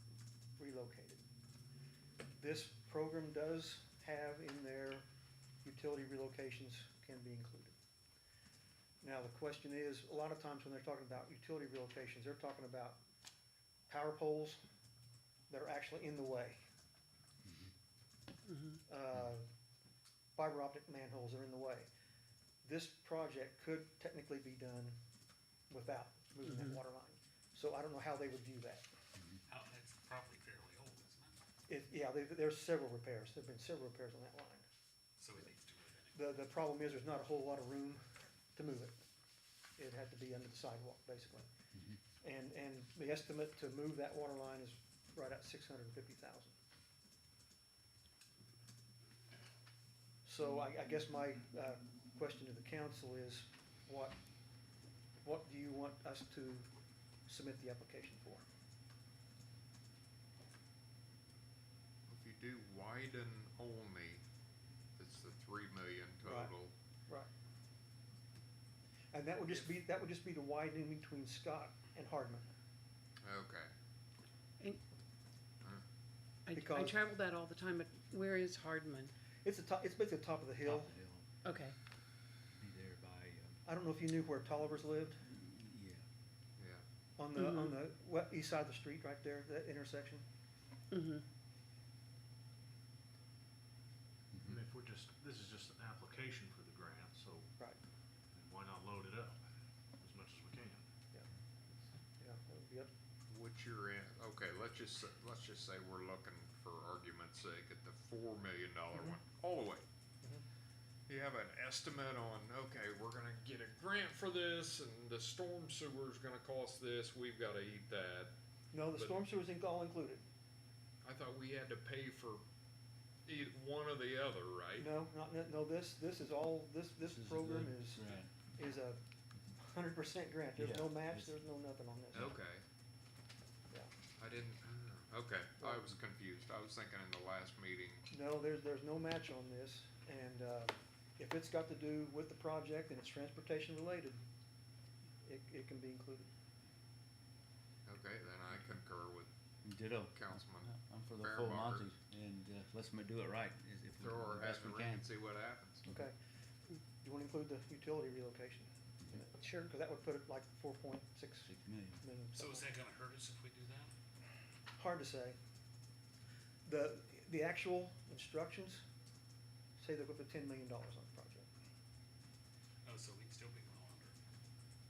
relocated. This program does have in there, utility relocations can be included. Now, the question is, a lot of times when they're talking about utility relocations, they're talking about power poles that are actually in the way. Mm-hmm. Uh, Fiber optic manholes that are in the way. This project could technically be done without moving that water line. So I don't know how they would view that. Out, that's probably fairly old, isn't it? It, yeah, there, there's several repairs, there've been several repairs on that line. So it needs to be The, the problem is, there's not a whole lot of room to move it. It had to be under the sidewalk, basically. And, and the estimate to move that water line is right at six hundred and fifty thousand. So I, I guess my, uh, question to the council is, what, what do you want us to submit the application for? If you do widen only, it's the three million Right. total. Right. And that would just be, that would just be the widening between Scott and Hardman. Okay. And I, I Because- travel that all the time, but where is Hardman? It's the top, it's basically the top of the hill. Top of the hill, Okay, be there by, uh, um, I don't know if you knew where Tolliver's lived, yeah, Yeah. on the, on the we- east side of the street right there, that intersection. mm-hmm, And if we're just, this is just an application for the grant, so Right. then why not load it up as much as we can? Yeah. Yeah, that would be up. What you're in, okay, let's just, say- let's just say we're looking for argument's sake at the four million dollar one, all the way. You have an estimate on, okay, we're gonna get a grant for this and the storm sewer's gonna cost this, we've gotta eat that. No, the But- storm sewer's in- all included. I thought we had to pay for either one or the other, right? No, not, no- no, this, this is all, this, this This is program the is, grant. is a hundred percent grant. There's Yeah. no match, there's no nothing on this. Okay. Yeah. I didn't. ah, Okay, I was confused. I was thinking in the last meeting. No, there's, there's no match on this, and, uh, if it's got to do with the project and it's transportation related, it, it can be included. Okay, then I concur with Ditto. Councilman. I'm for the full Fairbarger. Monty, and, uh, let's ma- do it right, is if we, Throw our the hat best in the we ring can. and see what happens. Okay, you wanna include the utility relocation? Sure. Cause that would put it like four point six Six million. million. doing. So is that gonna hurt us if we do that? Hard to say. The, the actual instructions say they're gonna put ten million dollars on the project. Oh, so we'd still be well under.